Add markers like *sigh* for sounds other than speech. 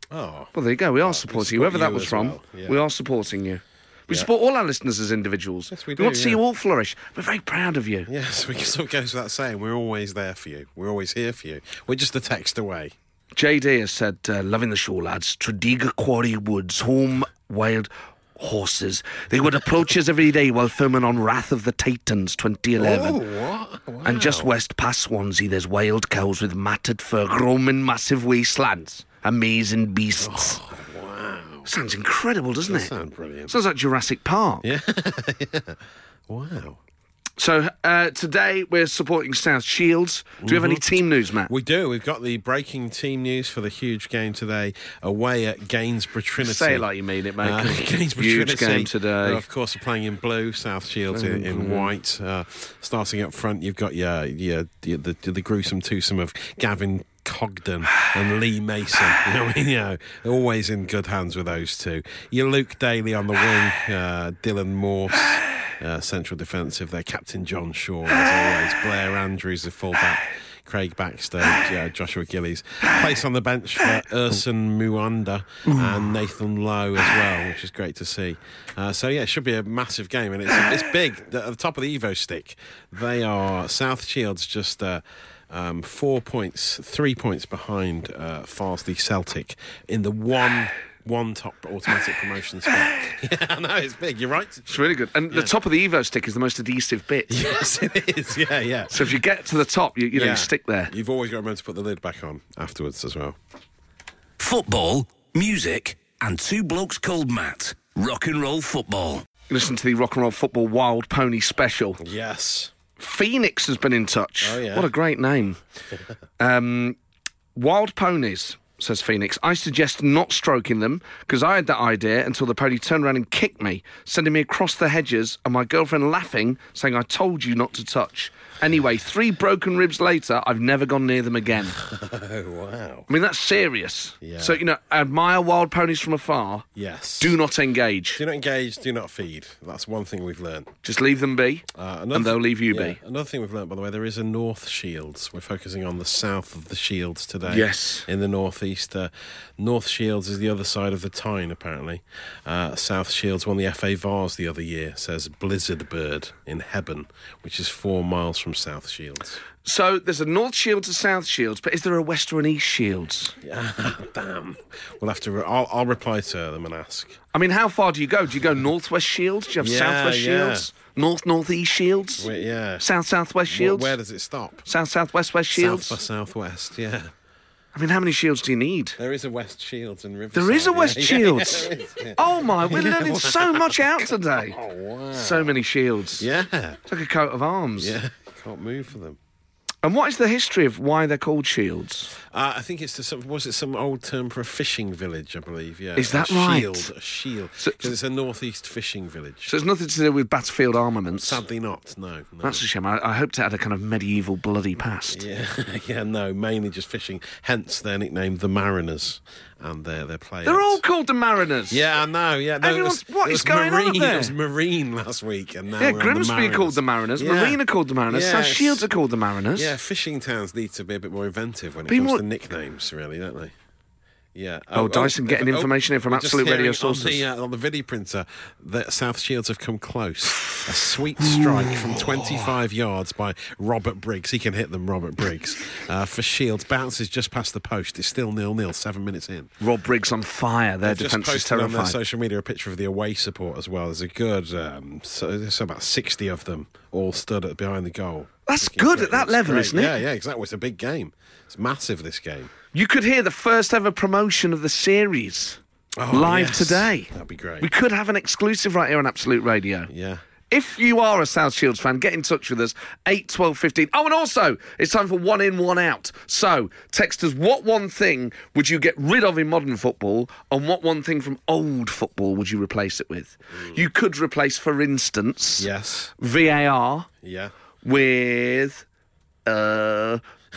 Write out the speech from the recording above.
Oh, Well, there you go. We are supporting you. support Whoever that you was as from, well, yeah. we are supporting you. We support all our listeners as individuals. Yes, we We want do, to see yeah. you all flourish. We're very proud of you. yes. We can sort of goes without saying. We're always there for you. We're always here for you. We're just a text away. JD has said, uh, loving the show, lads. Tradiga Quarry Woods, home wild horses. They would approach us every day while filming on Wrath of the Titans 2011. what? Oh, Wow. And just west past Swansea, there's wild cows with matted fur roaming massive wastelands. Amazing beasts. Oh, wow. Sounds incredible, doesn't it? Sound brilliant. Sounds like Jurassic Park. Wow. So uh, today we're supporting South Shields. Do you have any team news, Matt? Mm-hmm. We do. We've got the breaking team news for the huge game today away at Gainsborough Trinity. Say it like you mean it, mate. Uh, *laughs* Gainsborough Oh, Huge Trinity. game today. Mm-hmm. Who, of course, are playing in blue. South Shields in, in white. Uh, starting up front, you've got your, your, your the, the gruesome twosome of Gavin Cogden and Lee Mason. *laughs* You know, what I mean? you know, always in good hands with those two. Your Luke Daly on the wing, uh, Dylan Morse. Uh, central defensive there, Captain John Shaw as always, Blair Andrews the fullback, Craig Baxter, yeah, Joshua Gillies. Place on the bench for Urson Muanda and Nathan Lowe as well, which is great to see. Uh, so, yeah, it should be a massive game. And it's, it's big. At the top of the Evo stick, they are South Shields just. Uh, um, four points, three points behind uh, Farsley Celtic in the one, one top automatic promotion spot. *laughs* Yeah, I know it's big. You're right. It's really good. And the top of the Evo stick is the most adhesive bit. *laughs* Yes, it is. Yeah, yeah. So if you get to the top, you, you know, Yeah. you stick there. You've always got to remember to put the lid back on afterwards as well. Football, music, and two blokes called Matt. Rock and roll football. Listen to the Rock and Roll Football Wild Pony special. Yes. Phoenix has been in touch. Oh, yeah. What a *laughs* great name. um, wild ponies, says Phoenix. I suggest not stroking them because I had that idea until the pony turned around and kicked me, sending me across the hedges and my girlfriend laughing, saying, I told you not to touch. Anyway, three broken ribs later, I've never gone near them again. Oh wow. I mean, that's serious. Yeah. So, you know, admire wild ponies from afar. Yes. Do not engage. do not engage. Do not feed. That's one thing we've learned. Uh, Just leave them be, and they'll leave you yeah, be. Another thing we've learned, by the way, there is a North Shields. We're focusing on the south of the Shields today. Yes. In the northeast, uh, North Shields is the other side of the Tyne, apparently. Uh, south Shields won the FA Vars the other year. Says Blizzard Bird in Hebburn, which is four miles from South Shields. So there's a North Shields and South Shields, but is there a West or an East Shields? Damn. We'll have to. Re- I'll, I'll reply to them and ask. I mean, how far do you go? Do you go North West Shields? Do you have Yeah, South West yeah. Shields? North North East Shields? Wait, yeah. South South West Wh- Shields? Where does it stop? South South West West Shields? South by Southwest. Yeah. I mean, how many shields do you need? There is a West Shields in Riverside. There is a yeah, West yeah, *laughs* Shields. there is, yeah. Oh, Oh my, we're *laughs* learning so much out today. wow. So many shields. Yeah. It's like a coat of arms. Yeah. Can't move for them. And what is the history of why they're called shields? Uh, I think it's the, some, was it some old term for a fishing village? I believe. Yeah. Is that a right? Shield, a shield. So- Because it's a northeast fishing village. So it's nothing to do with battlefield armaments. Sadly, not. No. no. *laughs* That's a shame. I, I hoped it had a kind of medieval bloody past. yeah, *laughs* yeah, no, mainly just fishing. Hence their nickname, the Mariners, and their their players. They're all called the Mariners. Yeah, I know. Yeah, no, it Everyone's- was- what it was is going on up marine, there? It was marine last week, and now Yeah, we're on the Grimsby are Mariners. called the Mariners. Yeah. Marina called the Mariners. South Yes. Shields are called the Mariners. Yeah, fishing towns need to be a bit more inventive when it Be comes more- to nicknames, really, don't they? Yeah. Oh, Dyson getting information in from we're just Absolute Radio hearing sources. On the, uh, on the video printer, that South Shields have come close. A sweet strike from 25 yards by Robert Briggs. He can hit them, Robert Briggs. Uh, for Shields, bounces just past the post. It's still nil-nil, seven minutes in. Rob Briggs on fire. Their They've just defence is posted on their terrified. social media a picture of the away support as well. There's a good, um, so there's about 60 of them all stood at, behind the goal. That's Looking good great. at that It's level, great. isn't it? Yeah, yeah, exactly. It's a big game. It's massive, this game. You could hear the first ever promotion of the series Oh, live yes. today. That'd be great. We could have an exclusive right here on Absolute Radio. Yeah. If you are a South Shields fan, get in touch with us, 8, 12, 15. Oh, and also, it's time for one in, one out. So, text us what one thing would you get rid of in modern football, and what one thing from old football would you replace it with? You could replace, for instance, Yes. VAR Yeah. with uh,